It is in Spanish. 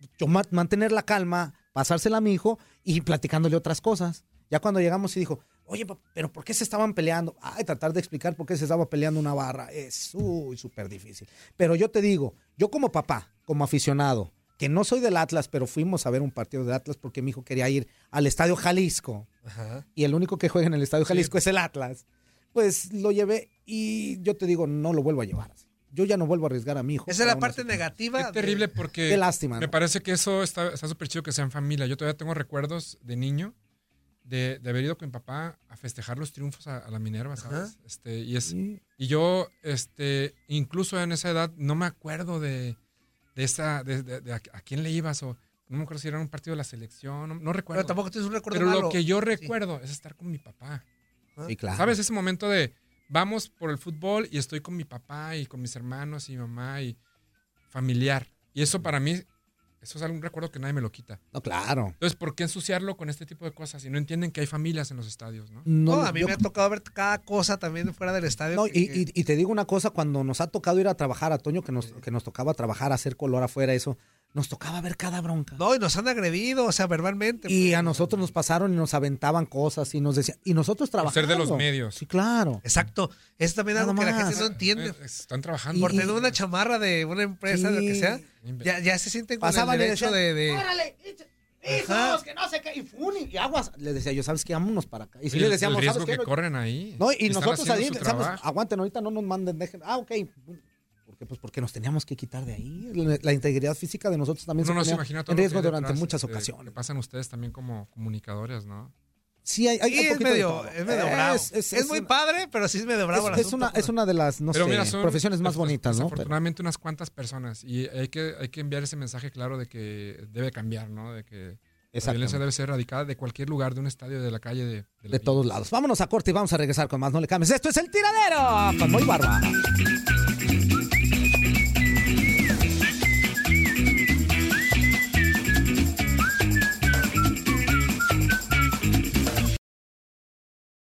yo ma- mantener la calma, pasársela a mi hijo y platicándole otras cosas. Ya cuando llegamos y dijo, oye, pa- pero ¿por qué se estaban peleando? Ay, tratar de explicar por qué se estaba peleando una barra es uy, súper difícil. Pero yo te digo, yo como papá, como aficionado, que no soy del Atlas, pero fuimos a ver un partido del Atlas porque mi hijo quería ir al Estadio Jalisco y el único que juega en el Estadio Jalisco es el Atlas, pues lo llevé y yo te digo, no lo vuelvo a llevar. así. Yo ya no vuelvo a arriesgar a mi hijo. Esa es para la una parte situación. negativa. Qué de- terrible porque. Qué lástima. Me ¿no? parece que eso está está súper chido que sea en familia. Yo todavía tengo recuerdos de niño de, de haber ido con mi papá a festejar los triunfos a, a la Minerva, ¿sabes? Este, y, es, Sí. y yo, este, incluso en esa edad, no me acuerdo de, de esa, de, de- de a, a quién le ibas o no me acuerdo si era un partido de la selección, no, no recuerdo. Pero tampoco tienes un recuerdo Pero lo malo. que yo recuerdo es estar con mi papá. Sí, claro. ¿Sabes? Ese momento de vamos por el fútbol y estoy con mi papá y con mis hermanos y mi mamá y familiar. Y eso para mí, eso es algún recuerdo que nadie me lo quita. No, claro. Entonces, ¿por qué ensuciarlo con este tipo de cosas? Y no entienden que hay familias en los estadios, ¿no? No, lo- a mí yo- me ha tocado ver cada cosa también fuera del estadio. no, que- y, que- y- y te digo una cosa, cuando nos ha tocado ir a trabajar a Toño, que nos, que nos tocaba trabajar, hacer color afuera, eso, nos tocaba ver cada bronca. no, y nos han agredido, o sea, verbalmente. pues. y a nosotros nos pasaron y nos aventaban cosas y nos decían, y nosotros Por trabajamos. ser de los medios. Sí, claro. Exacto. Es también algo Nada que la más. gente no entiende. Eh, Están trabajando. Por y- tener una chamarra de una empresa, de lo que Sí. sea, ya, ya se sienten con Pasaban y el derecho decían, de... de- ¡Órale! y- y Ajá. somos que no sé qué, y fun, y aguas. Le decía yo, ¿sabes qué? Vámonos para acá. Y si Y le el- decíamos, el riesgo ¿sabes qué? que corren ahí. No, y Están nosotros ahí, haciendo su ¿sabes? trabajo. aguanten, ahorita no nos manden, dejen. Ah, ok. Porque, pues, porque nos teníamos que quitar de ahí. La, la integridad física de nosotros también Uno no se se ponía imagina todo en lo que riesgo hay durante detrás, muchas este, ocasiones. que pasan ustedes también como comunicadores, ¿no? Sí, hay, hay Sí, un es poquito de medio, todo. es medio bravo. Es, muy una- padre, pero sí es medio bravo el es- es asunto, una, pues. es una de las, no sé, son pues, profesiones más des- bonitas, ¿no? Pero- Desafortunadamente unas cuantas personas y hay que, hay que enviar ese mensaje claro de que debe cambiar, ¿no? De que La violencia debe ser erradicada de cualquier lugar, de un estadio, de la calle, de, de, de todos lados. Vámonos a corte y vamos a regresar con más. No le cambies. Esto es el tiradero con Moy Barba.